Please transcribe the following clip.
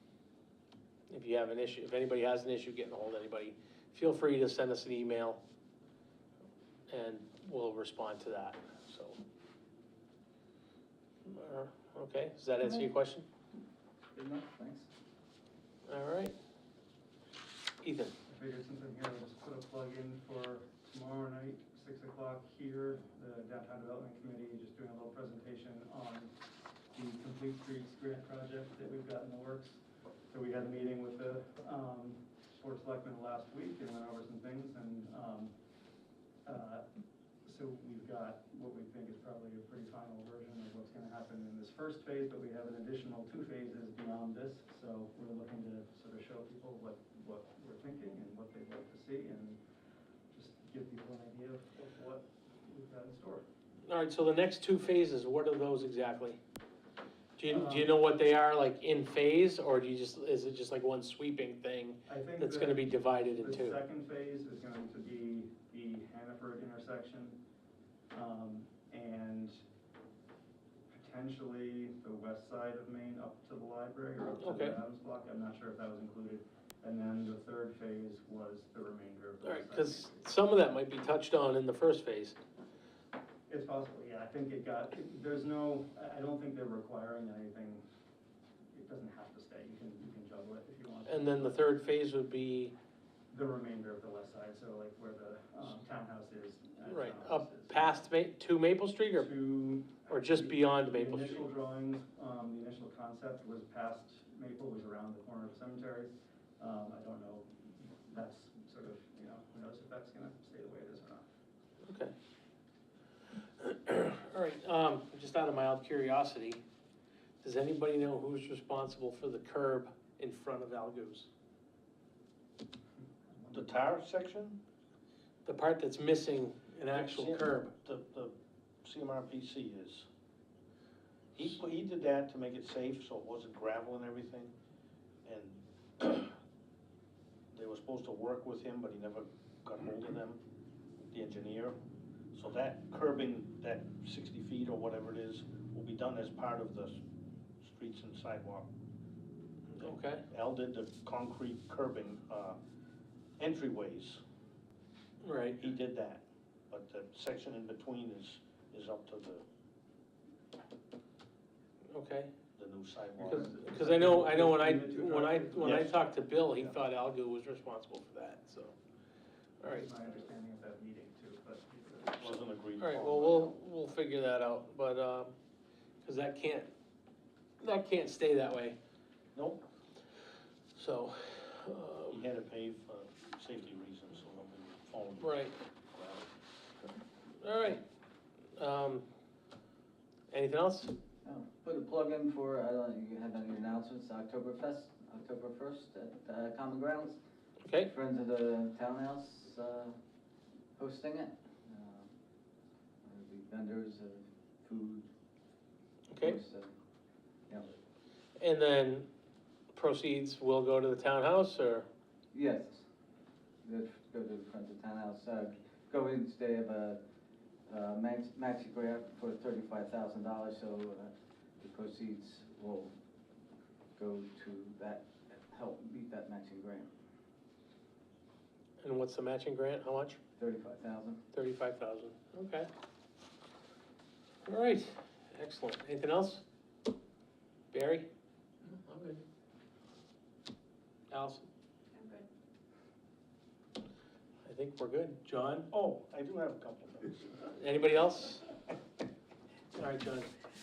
if you have an issue, if anybody has an issue getting ahold of anybody, feel free to send us an email, and we'll respond to that, so. Uh, Okay, does that answer your question? Good enough, thanks. All right. Ethan, I figured since I'm here, I'll just put a plug in for tomorrow night, six o'clock here, the Downtown Development Committee, just doing a little presentation on the Complete Streets Grant Project that we've got in the works. So we had a meeting with the, um, Board of Selectmen last week and went over some things and, um, uh, so we've got what we think is probably a pretty final version of what's gonna happen in this first phase, but we have an additional two phases beyond this. So we're looking to sort of show people what, what we're thinking and what they'd like to see and just give people an idea of of what we've got in store. all right, so the next two phases, what are those exactly? Do you, do you know what they are, like in phase, or do you just, is it just like one sweeping thing I think that's gonna that be divided in The two? second phase is going to be the Hannaford intersection, um, and potentially the west side of Main up to the library or up to Okay. the Adams block, I'm not sure if that was included. And then the third phase was the remainder of the All west right, side. because some of that might be touched on in the first phase. It's possible, yeah, I think it got, there's no, I, I don't think they're requiring anything, it doesn't have to stay, you can, you can juggle it if you want. And then the third phase would be, The remainder of the west side, so like where the, um, townhouse is. uh, right, townhouse up is. past Ma, to Maple Street or, to. or just beyond The Maple Street? initial drawings, um, the initial concept was past Maple, was around the corner of the cemetery. Um, I don't know, that's sort of, you know, who knows if that's gonna stay the way it is or not. Okay. All right, um, just out of mild curiosity, does anybody know who's responsible for the curb in front of Algo's? The tire section, The part that's missing an actual Yeah. curb? the, the CMRPC is. He, put- he did that to make it safe, so it wasn't gravel and everything, and they were supposed to work with him, but he never got hold of them, the engineer. So that curbing, that sixty feet or whatever it is, will be done as part of the s- streets and sidewalk. Okay, Al did the concrete curbing, uh, entryways. right, He did that, but the section in between is, is up to the, okay. the new sidewalk. Because, because I know, I know when I, Between the two when I, driveways? when I Yes. talked to Bill, he Yeah. thought Algo was responsible for that, so. All right, That's My understanding of that meeting too, but. Wasn't agreed all right, upon. well, we'll, we'll figure that out, but, um, because that can't, that can't stay that way, Nope, so, he um, had to pay for safety reasons, so nobody would fall. in right. ground. All right. Um, anything else? Oh, Put a plug in for, I don't know, you have any announcements, Oktoberfest, October first at uh, Common Grounds. Okay, Friends of the Townhouse uh, hosting it. Uh, There'll be vendors of food. okay. most of- Yeah, And then proceeds will go to the townhouse or, yes. Go go to the Friends of Townhouse, uh, go in, they have a uh, max, maxi grant for thirty-five thousand dollars, so uh, the proceeds will go to that, help meet that matching grant. and what's the matching grant? How much? Thirty-five thousand? Thirty-five thousand. Okay. All right, excellent. Anything else? Barry? I'm good. Allison? I'm good. I think we're good. John? Oh, I do have a couple things. Anybody else? All right, John.